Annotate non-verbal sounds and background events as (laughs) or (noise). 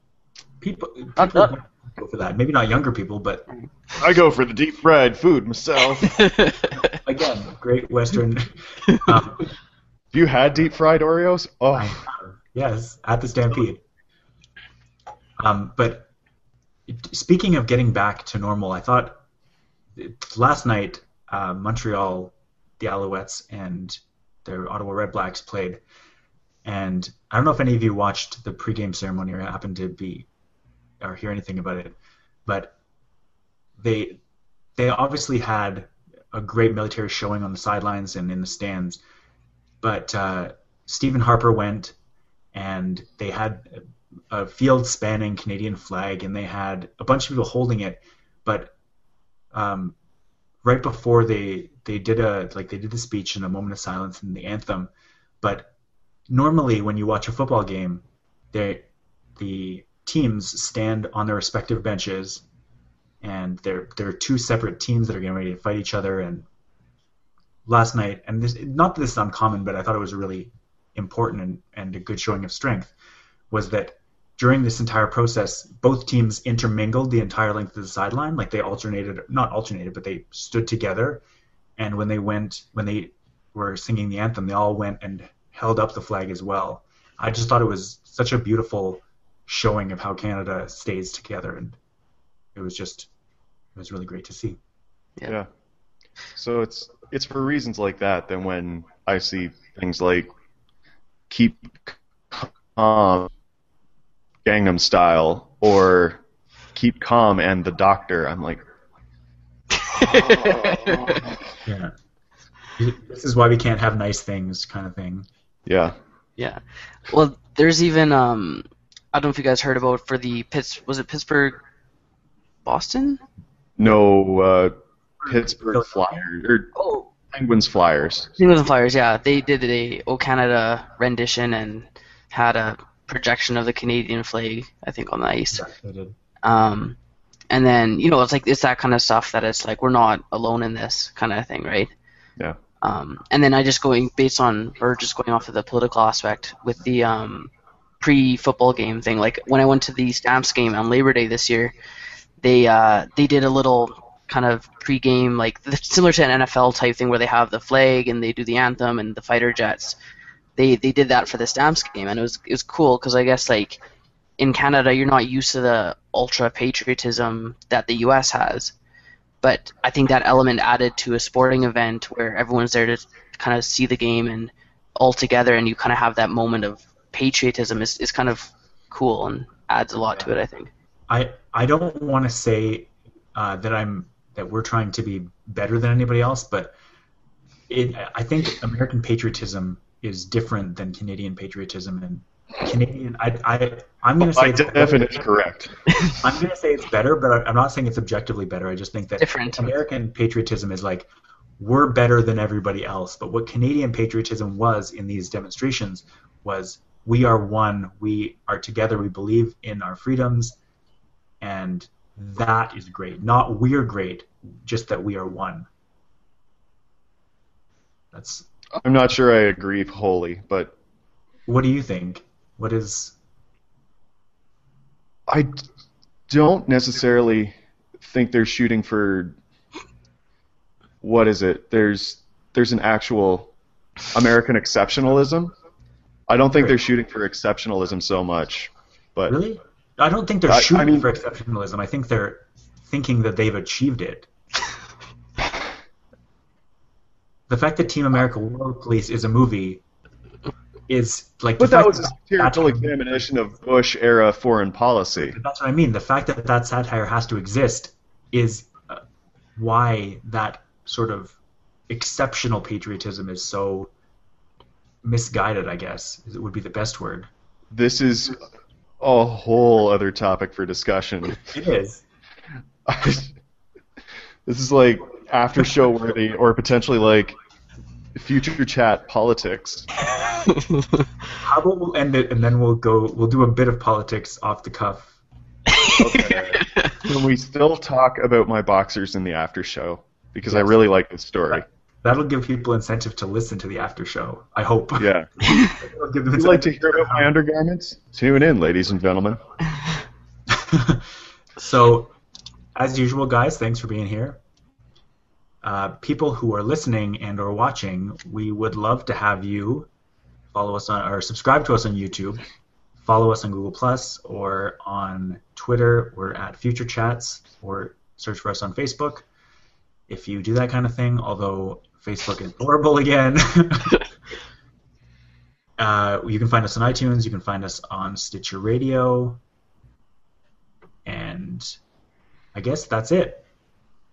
People, people Uh, uh. go for that. Maybe not younger people, but I go for the deep fried food myself. (laughs) again, great Western. (laughs) um, Have you had deep fried Oreos? Oh, yes, at the Stampede. Um, but speaking of getting back to normal, I thought last night uh, Montreal, the Alouettes, and the Ottawa Red Blacks played, and I don't know if any of you watched the pregame ceremony or happened to be or hear anything about it, but they they obviously had a great military showing on the sidelines and in the stands, but uh, Stephen Harper went and they had a field spanning Canadian flag and they had a bunch of people holding it, but um, right before they they did a like they did the speech and a moment of silence and the anthem, but normally when you watch a football game, they the teams stand on their respective benches and they're they're two separate teams that are getting ready to fight each other. And last night and this not that this is uncommon but I thought it was really important and, and a good showing of strength was that during this entire process both teams intermingled the entire length of the sideline. Like they alternated not alternated but they stood together. And when they went when they were singing the anthem they all went and held up the flag as well. I just thought it was such a beautiful showing of how Canada stays together. And it was just it was really great to see. Yeah. So it's it's for reasons like that that when I see things like keep calm, Gangnam Style, or keep calm and the Doctor, I'm like, (laughs) yeah this is why we can't have nice things kind of thing yeah, Yeah. Well, there's even um I don't know if you guys heard about for the Pitts was it Pittsburgh Boston? no uh, Pittsburgh Flyers or Oh, Penguins Flyers. Penguins and Flyers, yeah. They did a O Canada rendition and had a projection of the Canadian flag, I think, on the ice. Um and then, you know, it's like it's that kind of stuff that it's like we're not alone in this kind of thing, right? Yeah. Um, and then I just going based on or just going off of the political aspect with the um, pre-football game thing. Like when I went to the Stamps game on Labor Day this year, they uh, they did a little kind of pre-game like (laughs) similar to an NFL type thing where they have the flag and they do the anthem and the fighter jets. They they did that for the Stamps game and it was it was cool because I guess like in Canada you're not used to the ultra patriotism that the U.S. has but I think that element added to a sporting event where everyone's there to kind of see the game and all together, and you kind of have that moment of patriotism is, is kind of cool and adds a lot to it. I think. I I don't want to say uh, that I'm that we're trying to be better than anybody else, but it I think American patriotism is different than Canadian patriotism, and Canadian I I I'm going to say By it's definition, correct. (laughs) I'm going to say it's better, but I- I'm not saying it's objectively better. I just think that Different. American patriotism is like we're better than everybody else. But what Canadian patriotism was in these demonstrations was we are one, we are together, we believe in our freedoms, and that is great. Not we're great, just that we are one. That's I'm not sure I agree wholly, but what do you think? What is I don't necessarily think they're shooting for what is it? There's there's an actual American exceptionalism. I don't think they're shooting for exceptionalism so much, but Really? I don't think they're I- I shooting mean- for exceptionalism. I think they're thinking that they've achieved it. (laughs) the fact that Team America World Police is a movie is like. but that was a satirical examination of Bush era foreign policy. That's what I mean. The fact that that satire has to exist is uh, why that sort of exceptional patriotism is so misguided. I guess it would be the best word. This is a whole other topic for discussion. It is. (laughs) this is like after show worthy or potentially like future chat politics. How about we'll end it and then we'll go. We'll do a bit of politics off the cuff. (laughs) Can we still talk about my boxers in the after show? Because I really like this story. That'll give people incentive to listen to the after show. I hope. Yeah. (laughs) It'll give them Would like to hear about my undergarments? Tune in, ladies and gentlemen. (laughs) so, as usual, guys, thanks for being here. Uh, people who are listening and or watching, we would love to have you follow us on or subscribe to us on YouTube, follow us on Google Plus or on Twitter. We're at Future Chats or search for us on Facebook. If you do that kind of thing, although Facebook is horrible again. (laughs) Uh, you can find us on iTunes. You can find us on Stitcher Radio. And I guess that's it.